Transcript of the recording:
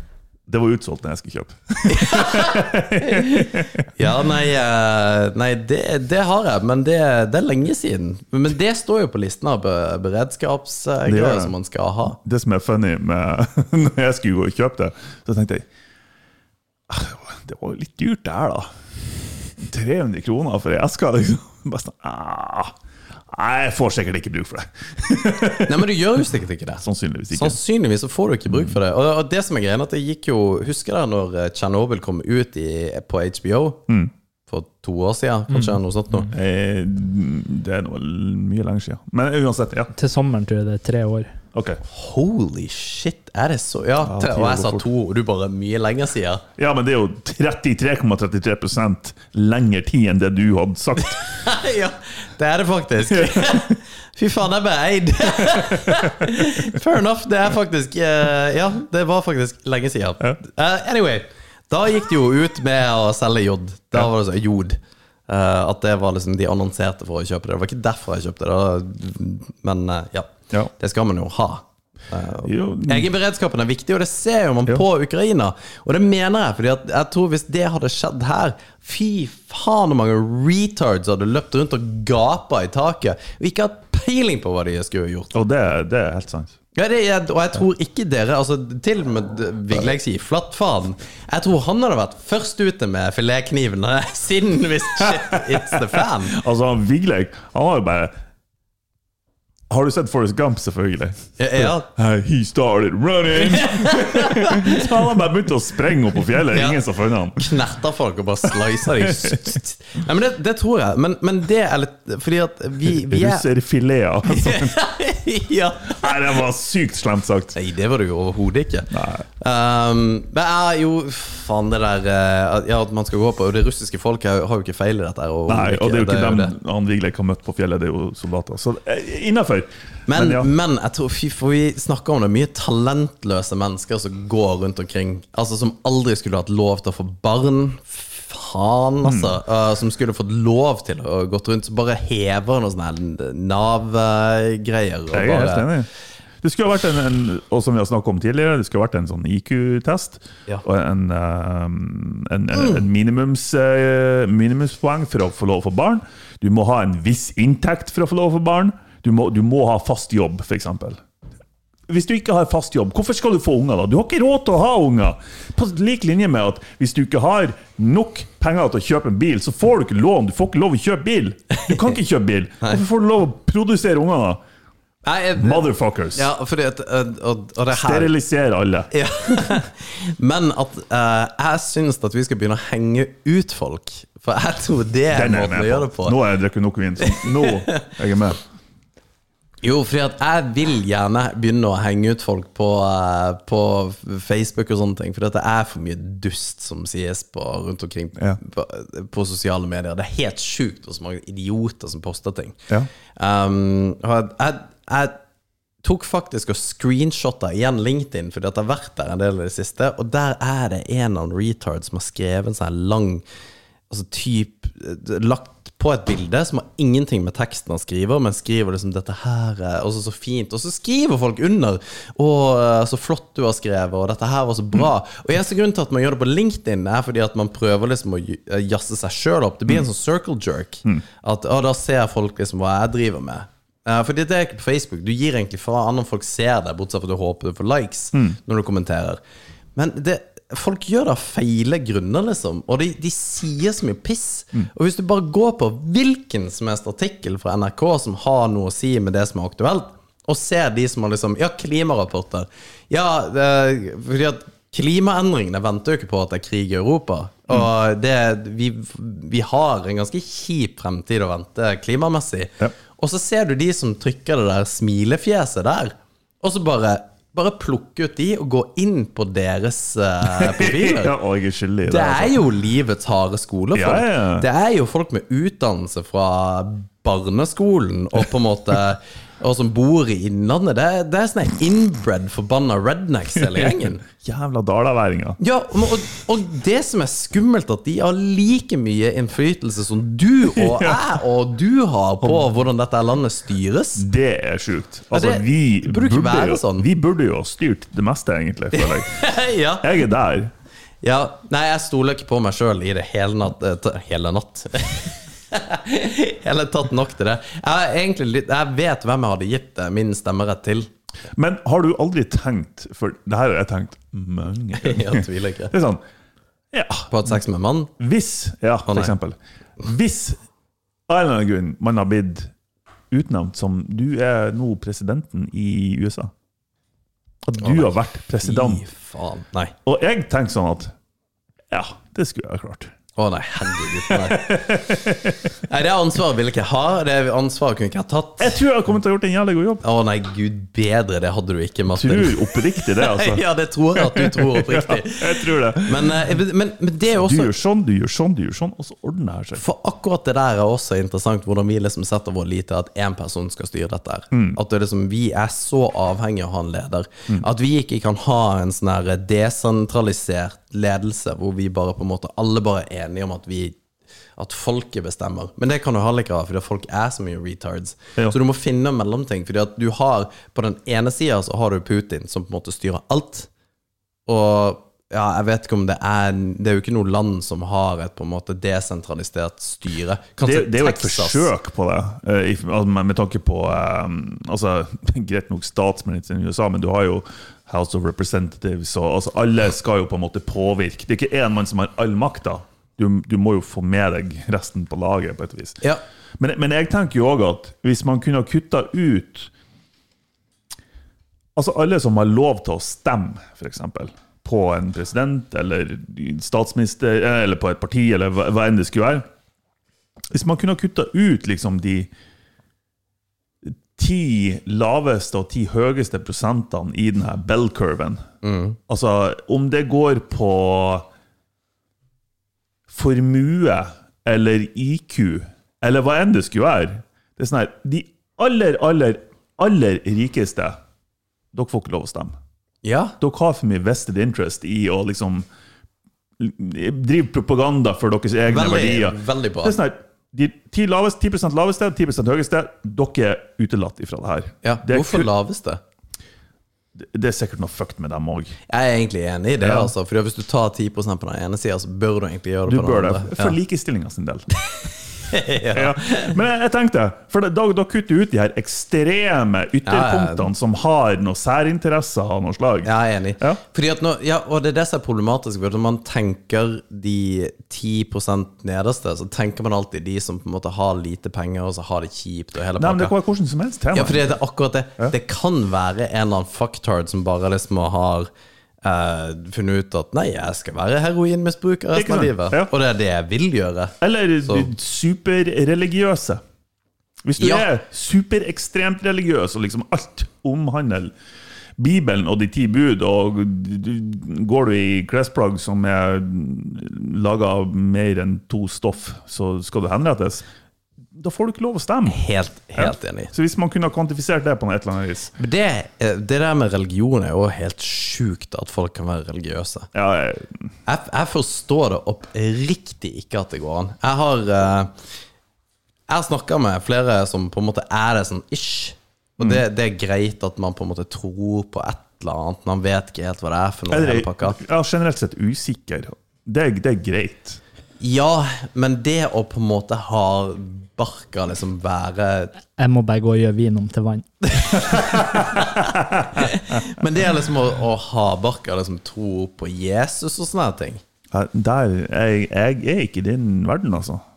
Det var utsolgt når jeg skulle kjøpe. Ja, nei, eh, nei det, det har jeg, men det, det er lenge siden. Men det står jo på listen av be- Det gjør beredskapsgreier det. som man skal ha. det som er funny med når jeg skulle gå og kjøpe det, så tenkte jeg "Ah, det var- det var jo litt dyrt det her, da. 300 kroner for ei eske, liksom. Bare sånn, ah, Nei, jeg får sikkert ikke bruk for det. Nei, men du gjør jo sikkert ikke det. Sannsynligvis ikke. Sannsynligvis så får du ikke bruk for det. Og, og det som er greien, at jeg gikk jo Husker dere når eh, Chernobyl kom ut i, på HBO? Mm. For to år siden, kanskje? Noe sånt nå. Eh, Det er noe mye lenger siden. Men uansett, ja. Til sommeren tror jeg det er tre år. Ok. Holy shit, er det så Ja, ti te- og år jeg sa går fort. to, og du bare mye lenger siden. Ja, men det er jo 33,33 lengre tid enn det du hadde sagt. ja, det er det faktisk. Fy faen, jeg ble eid. Fair enough. Det er faktisk eh, Ja, det var faktisk lenge siden. Eh, anyway, da gikk det jo ut med å selge jod. Da var det så, jod. Eh, at det var liksom de annonserte for å kjøpe det. Det var ikke derfor jeg kjøpte det, da. men eh, ja. Ja. Det skal man jo ha. Jo, Eh, Egenberedskapen er viktig, og det ser jo man på Ukraina. Og det mener jeg, fordi at jeg tror hvis det hadde skjedd her Fy faen hvor mange retards hadde løpt rundt og gapa i taket og ikke hatt peiling på hva de skulle gjort. og det, det er helt sant. Ja, det, er- og jeg tror ikke dere altså Til og med vil jeg si flattfaen. Jeg tror han hadde vært først ute med filetkniven eh, siden hvis shit it's the fan. Altså, han Vigleg, han har jo bare Har du sett Forrest Gump, selvfølgelig? Ja, Hey, He started running! så han har bare begynt å sprenge opp på fjellet. Ja. Ingen som fant han. knerter folk og bare slicer dem. Nei, men det, det tror jeg. Men, men det er litt Fordi at vi, vi er Russerfileter. altså. ja. Nei, det var sykt slemt sagt. Nei, det var det jo overhodet ikke. Nei. Um, det er jo faen det der eh, at- ja, at man skal gå på Og det russiske folk har har jo ikke feil i dette. her, Nei, overhodet og det er jo ikke det. dem han Vigleg har møtt på fjellet, det er jo soldater. Så eh, innafor. Men, men, jeg tror, fy, for vi snakker om det mye talentløse mennesker som går rundt omkring. Altså Som aldri skulle hatt lov til å få barn. Mm. Faen, altså. Uh, som skulle fått lov til å gå rundt. Så bare hever noen sånne Nav-greier. og Jeg er helt bare- enig. Det skulle ha vært en, en og som vi har snakket om tidligere, det skulle ha vært en sånn IQ-test. Ja. Og en, eh, en, en, en minimums, eh, minimumspoeng for å få lov å få barn. Du må ha en viss inntekt for å få lov å få barn. Du må, du må ha fast jobb, f.eks. Hvis du ikke har fast jobb, hvorfor skal du få unger da? Du har ikke råd til å ha unger. På lik linje med at hvis du ikke har nok penger til å kjøpe en bil, så får du ikke lån. Du får ikke lov å kjøpe bil. Du kan ikke kjøpe bil. Hvorfor får du lov å produsere unger da? Nei, jeg- Motherfuckers. Ja, fordi at og, og, og det er her Sterilisere alle. Ja. Men at eh, jeg syns at vi skal begynne å henge ut folk. For jeg tror det er Den er jeg måten å gjøre med det på. på. Nå har jeg drukket nok vin. så Nå er jeg med. Jo, fordi at jeg vil gjerne begynne å henge ut folk på, eh, på Facebook og sånne ting. Fordi at det er for mye dust som sies på, rundt omkring Ja. på, på sosiale medier. Det er helt sjukt hvor så mange idioter som poster ting. Ja. Um, og jeg, jeg, jeg tok faktisk og screenshotta igjen LinkedIn, fordi at jeg har vært der en del i det siste, og der er det en av en retard som har skrevet en sånn lang Altså typ eh, Lagt på et bilde som har ingenting med teksten han skriver, men skriver liksom 'dette her er også så fint', og så skriver folk under 'Å, eh, så flott du har skrevet', og 'dette her var så bra'. Og eneste grunn til at man gjør det på LinkedIn, er fordi at man prøver liksom å ju- eh, jazze seg sjøl opp. Det blir en sånn circle jerk. At å, da ser folk liksom hva jeg driver med. Eh, Fordi det er ikke på Facebook. Du gir egentlig faen om folk ser deg, bortsett fra at du håper du får likes når du kommenterer. Men det, folk gjør det av feile grunner, liksom. Og de, de sier så mye piss. Og hvis du bare går på hvilken som helst artikkel fra NRK som har noe å si med det som er aktuelt, og ser de som har liksom Ja, klimarapporter. Ja, det, fordi at klimaendringene venter jo ikke på at det er krig i Europa. Og det, vi, vi har en ganske kjip fremtid å vente klimamessig. Ja. Og så ser du de som trykker det der smilefjeset der, og så bare, bare plukke ut de og gå inn på deres eh, profiler. Ja, og jeg er skyldig i det. Det er altså. jo livets harde skole. Folk. Ja, ja, ja. Det er jo folk med utdannelse fra barneskolen og på en måte Og som bor i Innlandet. Det er, det er sånne inbred forbanna rednecks hele gjengen. altså. Jævla dalaværinger. Ja, men- og, og det som er skummelt, at de har like mye innflytelse som du og jeg og du har på hvordan dette landet styres. Det er sjukt. Altså, det vi, burde ikke være jo, sånn. vi burde jo ha styrt det meste, egentlig. Føler jeg. ja. jeg er der. ja. Nei, jeg stoler ikke på meg sjøl i det hele natt eh, ta- Hele natt. hele tatt nok til det. Jeg, er egentlig, litt- jeg vet hvem jeg hadde gitt eh, min stemmerett til. Men har du aldri tenkt For det her har jeg tenkt mange Jeg ganger. tviler ikke. Det er sånn Ja, På at sex med mann? hvis Ja, for nei. eksempel. Hvis av en eller annen grunn man har blitt utnevnt som Du er nå presidenten i USA. At du har vært president. Fy faen. Nei. Og jeg tenker sånn at Ja, det skulle jeg ha klart. Å nei, herregud. Nei. nei, det ansvaret ville ikke jeg ha. Det ansvaret kunne ikke jeg tatt. Jeg tror jeg kommer til å ha gjort en jævlig god jobb. Å nei, gud bedre, det hadde du ikke, Jeg Martin. tror oppriktig det, altså. ja, det tror jeg at du tror oppriktig. Ja, jeg tror det. Men, eh, men, men det er Du også gjør sånn, du gjør sånn, du gjør sånn, og så ordner det her seg. For akkurat det der er også interessant, hvordan vi liksom setter vår lit til at én person skal styre dette. her. At det er liksom, vi er så avhengig av å ha en leder. At vi ikke kan ha en sånn her desentralisert ledelse hvor vi bare på en måte alle bare er enige om at vi at folket bestemmer. Men det kan du heller ikke ha, fordi at folk er så mye retards. Ja. Så du må finne en mellomting. Fordi at du har, på den ene sida så har du Putin, som på en måte styrer alt. Og ja, jeg vet ikke om det er Det er jo ikke noe land som har et på en måte desentralisert styre. Det, Kanskje det er jo et Texas. forsøk på det, eh, i- al- med med tanke på eh, altså, Greit nok statsministeren i USA, men du har jo House of Representatives og altså, Alle skal jo på en måte påvirke. Det er ikke én mann som har all makta. Du, du må jo få med deg resten på laget, på et vis. Ja. Men, men jeg tenker jo òg at hvis man kunne ha kutta ut Altså alle som har lov til å stemme, f.eks. På en president eller statsminister eh, eller på et parti, eller hva, hva enn det skulle være. Hvis man kunne ha kutta ut liksom de ti laveste og ti høyeste prosentene i denne bell-curven Altså, om det går på formue eller IQ, eller hva enn det skulle være Det er sånn her De aller, aller, aller rikeste Dere får ikke lov å stemme. ja. Dere har for mye vested interest i å liksom drive propaganda for deres egne Veldig, verdier. veldig bra. Det er sånn her, de 10, lavest, 10 laveste, 10 høyeste, dere er utelatt ifra det her. Ja. det, er Hvorfor kun- laveste? det er sikkert noe fucked med dem òg. Jeg er egentlig enig i det. Ja. altså Fordi Hvis du tar 10 på den ene sida, så bør du egentlig gjøre det Du på bør den det, andre. for likestillinga sin del. Ja. Ja. Men jeg, jeg tenkte, for da, da kutter du ut de her ekstreme ytterpunktene som har noen særinteresser av noe slag. Ja, jeg er enig. Ja. Fordi at nå, ja, og det er det som er problematisk. For når man tenker de 10 nederste, så tenker man alltid de som på en måte har lite penger, og så har det kjipt. og hele Nei, men Det pakka. kan være hvordan som helst tema. Ja, fordi det er akkurat det. Det kan være en eller annen fucktard som bare liksom har eh, funnet ut at 'nei, jeg skal være heroinmisbruker Ikke resten av sant? livet'. Ja. Og det er det jeg vil gjøre. Eller Så- superreligiøse. Hvis du Ja. er superekstremt religiøs og liksom alt omhandler Bibelen og de ti bud, og du- du- går du i klesplagg som er laga av mer enn to stoff, så skal du henrettes. Da får du ikke lov å stemme. Helt, helt enig. Så hvis man kunne ha kvantifisert det på et eller annet vis Men det, eh, det der med religion er jo helt sjukt, at folk kan være religiøse. ja, eh, jeg- Jeg, jeg forstår det oppriktig ikke at det går an. Jeg har eh, Jeg snakker med flere som på en måte er det sånn ish. Mm. Og det, det er greit at man på en måte tror på et eller annet, men man vet ikke helt hva det er for noe. i hele pakka. Eller, ja, generelt sett usikker. Det er, det er greit. Ja, men det å på en måte ha barka liksom være Jeg må bare gå og gjøre vin om til vann. Men det er liksom å, å ha barka liksom tro på Jesus og sånne her ting. Ja, Der, jeg, jeg er ikke i din verden, altså.